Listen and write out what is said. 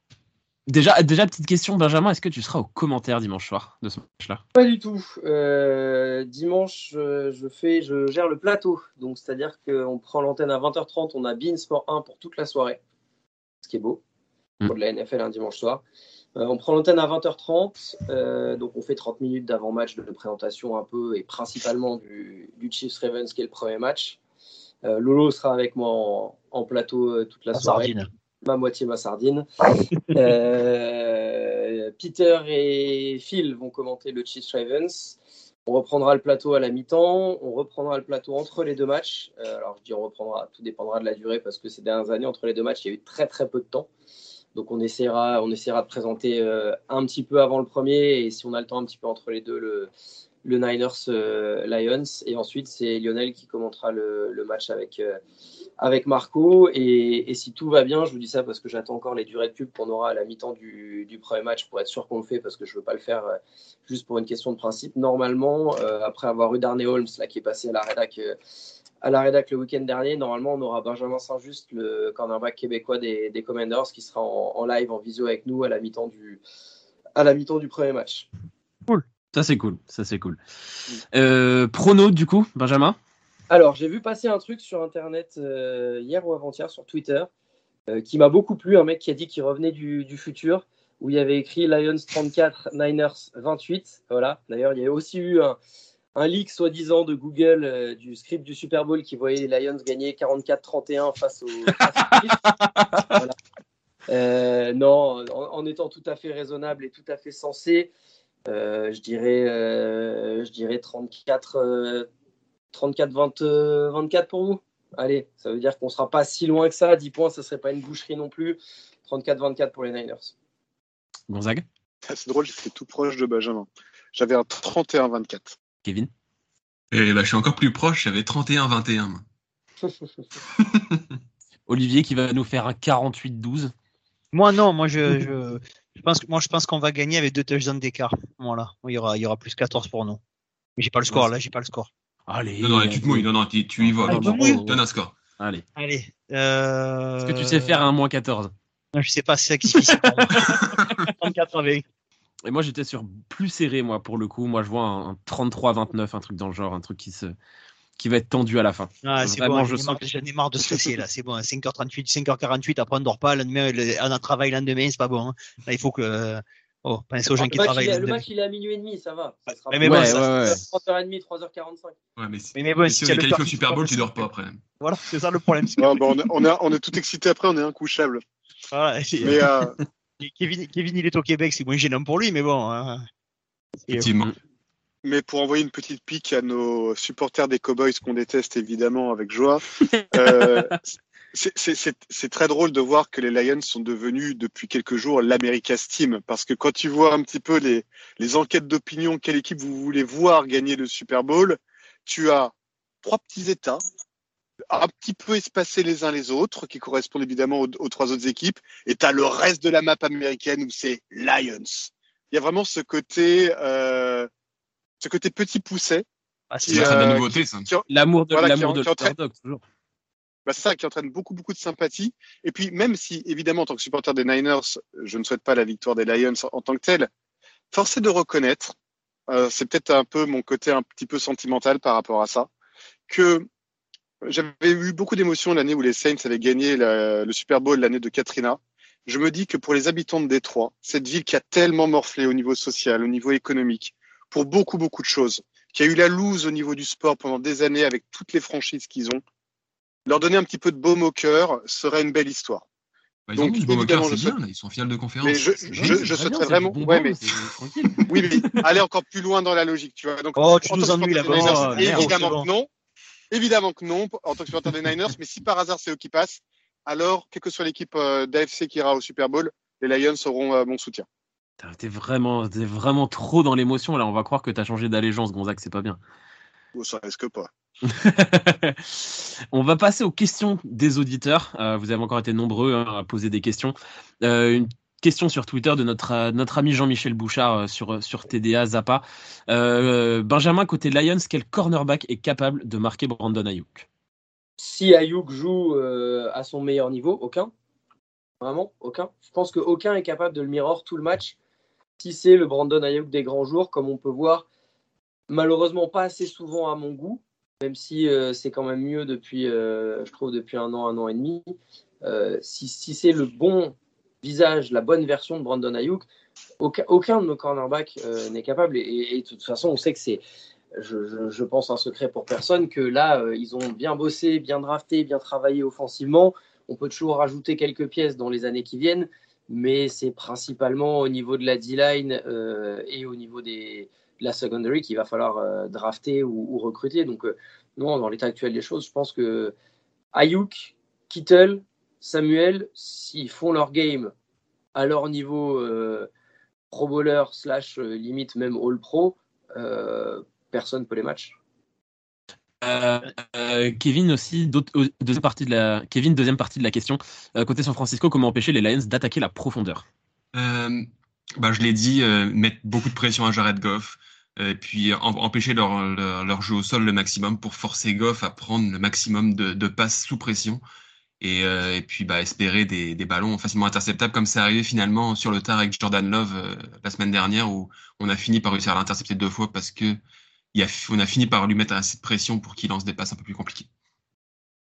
Déjà, déjà, petite question, Benjamin, est-ce que tu seras au commentaire dimanche soir de ce match-là? Pas du tout. Euh, dimanche, je, je fais, je gère le plateau. Donc, c'est-à-dire qu'on prend l'antenne à 20h30, on a Bean Sport 1 pour toute la soirée. Ce qui est beau. Mm. Pour de la NFL un dimanche soir. Euh, on prend l'antenne à 20h30. euh, donc, on fait 30 minutes d'avant-match de présentation un peu et principalement du, du Chiefs Ravens qui est le premier match. Euh, Lolo sera avec moi en, en plateau toute la La soirée sardine. ma moitié ma sardine. Peter et Phil vont commenter le Chiefs Ravens. On reprendra le plateau à la mi-temps. On reprendra le plateau entre les deux matchs. Alors je dis on reprendra, tout dépendra de la durée parce que ces dernières années entre les deux matchs il y a eu très très peu de temps. Donc on essaiera, on essaiera de présenter euh, un petit peu avant le premier et si on a le temps un petit peu entre les deux le, le Niners euh, Lions et ensuite c'est Lionel qui commentera le, match avec euh, avec Marco. Et, et si tout va bien, je vous dis ça parce que j'attends encore les durées de pub qu'on aura à la mi-temps du, du premier match pour être sûr qu'on le fait parce que je veux pas le faire juste pour une question de principe. Normalement, après avoir eu Darnay Holmes là qui est passé à la rédac. À la rédac le week-end dernier, normalement, on aura Benjamin Saint-Just, le cornerback québécois des, des Commanders, qui sera en, en live, en visio avec nous à la mi-temps du, à la mi-temps du premier match. Ça c'est cool, ça c'est cool. Euh, prono du coup, Benjamin? Alors, j'ai vu passer un truc sur Internet euh, hier ou avant-hier sur Twitter euh, qui m'a beaucoup plu. Un mec qui a dit qu'il revenait du, du futur où il y avait écrit Lions 34, Niners 28. Voilà. D'ailleurs, il y a aussi eu un, un leak soi-disant de Google euh, du script du Super Bowl qui voyait les Lions gagner 44-31 face aux. Voilà. Euh, non, en, en étant tout à fait raisonnable et tout à fait sensé, euh, je dirais, euh, je dirais 34. euh, 34-24 24 pour vous Allez, ça veut dire qu'on sera pas si loin que ça. 10 points, ça serait pas une boucherie non plus. 34-24 pour les Niners. Gonzague? Ah, C'est drôle, j'étais tout proche de Benjamin. J'avais un 31-24. Kevin? Et bah, je suis encore plus proche, j'avais 31-21. moi. Olivier qui va nous faire un 48-12. Moi non, moi je, je, je pense que moi je pense qu'on va gagner avec deux touchdowns d'écart. Voilà, il y aura il y aura plus 14 pour nous. Mais j'ai pas le score là, j'ai pas le score. Allez. Non, non, tu te mouilles, non, non, tu, tu y vas. Ah. Donne un score. Allez. Allez. Euh... Est-ce que tu sais faire un moins 14 Non, Je sais pas, c'est difficile. pour moi. 34 avec. Et moi, j'étais sur plus serré, moi, pour le coup. Moi, je vois un, un 33-29, un truc dans le genre, un truc qui, se, qui va être tendu à la fin. Ah, c'est Vraiment, bon, je sens marre- j'en ai marre de stresser là, c'est bon, 5h38, 5h48, après on dort pas, le lendemain, le- on a travail le lendemain, c'est pas bon. hein. Là, il faut que. Oh, pensez aux gens le, qui travaillent il le match, il est à minuit et demi, ça va. Ça sera mais pas- bon, ouais, ça- ouais, ouais. 30h30, 3h45. Ouais, mais, si- Mais, mais bon, mais si si on tu as est qualifié au Super Bowl, tu c'est- dors pas après. Voilà, c'est ça le problème. Ouais, bah, on, est, on, est, on est tout excité après, on est incouchable. Voilà, Mais euh, Kevin, Kevin, il est au Québec, c'est moins gênant pour lui, mais bon. hein. Effectivement. Mais pour envoyer une petite pique à nos supporters des Cowboys qu'on déteste évidemment avec joie, euh, c'est- très drôle de voir que les Lions sont devenus depuis quelques jours l'America's Team. Parce que quand tu vois un petit peu les, les enquêtes d'opinion, quelle équipe vous voulez voir gagner le Super Bowl, tu as trois petits États, un petit peu espacés les uns les autres, qui correspondent évidemment aux, aux trois autres équipes, et tu as le reste de la map américaine où c'est Lions. Il y a vraiment ce côté, euh, ce côté petit pousset Ah, C'est c'est Euh, la qui- nouveauté, ça. L'amour de Voilà, l'amour de l'underdog, toujours. bah, c'est ça qui entraîne beaucoup, beaucoup de sympathie. Et puis, même si, évidemment, en tant que supporter des Niners, je ne souhaite pas la victoire des Lions en, en tant que telle, force est de reconnaître, euh, c'est peut-être un peu mon côté un petit peu sentimental par rapport à ça, que j'avais eu beaucoup d'émotions l'année où les Saints avaient gagné la- le Super Bowl l'année de Katrina. Je me dis que pour les habitants de Détroit, cette ville qui a tellement morflé au niveau social, au niveau économique, pour beaucoup, beaucoup de choses, qui a eu la loose au niveau du sport pendant des années avec toutes les franchises qu'ils ont, leur donner un petit peu de baume au cœur serait une belle histoire. Bah, ils Donc, ont du bon au cœur, je bien, souhaite- là. Ils sont en finale de conférence. Mais je, je, je souhaiterais vraiment. bon Ouais, mais oui, mais aller encore plus loin dans la logique, tu vois. Donc, Oh, tu nous ennuies là-bas. évidemment que non. Évidemment que non, en tant que supporter des Niners. mais si par hasard c'est eux qui passent, alors, quelle que soit l'équipe euh, d'AFC qui ira au Super Bowl, les Lions auront euh, mon soutien. T'es vraiment, t'es vraiment trop dans l'émotion. Là, on va croire que t'as changé d'allégeance, Gonzague, c'est pas bien. Oh, ça risque pas. On va passer aux questions des auditeurs. Euh, vous avez encore été nombreux hein, à poser des questions. Euh, une question sur Twitter de notre, euh, notre ami Jean-Michel Bouchard euh, sur, sur TDA Zappa. Euh, Benjamin, côté Lions, quel cornerback est capable de marquer Brandon Ayuk? Si Ayuk joue euh, à son meilleur niveau, aucun. Vraiment, aucun. Je pense qu'aucun est capable de le mirror tout le match. Si c'est le Brandon Ayuk des grands jours, comme on peut voir, malheureusement pas assez souvent à mon goût, même si euh, c'est quand même mieux depuis, euh, je trouve, depuis un an, un an et demi. Euh, si si c'est le bon visage, la bonne version de Brandon Ayuk, aucun, de nos cornerbacks euh, n'est capable. Et, de toute façon, on sait que c'est, je, pense, un secret pour personne, que là, euh, ils ont bien bossé, bien drafté, bien travaillé offensivement. On peut toujours rajouter quelques pièces dans les années qui viennent, mais c'est principalement au niveau de la D-line euh, et au niveau des, de la secondary qu'il va falloir drafter ou, ou recruter. Donc, non, dans l'état actuel des choses, je pense que Ayuk, Kittle, Samuel, s'ils font leur game à leur niveau euh, pro bowler slash euh, limite même all pro, euh, personne ne peut les matchs. Euh, Kevin aussi, deuxième partie de la, Kevin, deuxième partie de la question. Euh, côté San Francisco, comment empêcher les Lions d'attaquer la profondeur? Euh, bah, je l'ai dit, euh, mettre beaucoup de pression à Jared Goff, euh, et puis em- empêcher leur, leur, leur jeu au sol le maximum pour forcer Goff à prendre le maximum de, de passes sous pression. Et, euh, et puis bah, espérer des, des ballons facilement interceptables, comme c'est arrivé finalement sur le tard avec Jordan Love euh, la semaine dernière, où on a fini par réussir à l'intercepter deux fois parce que il a, on a fini par lui mettre assez de pression pour qu'il lance des passes un peu plus compliquées.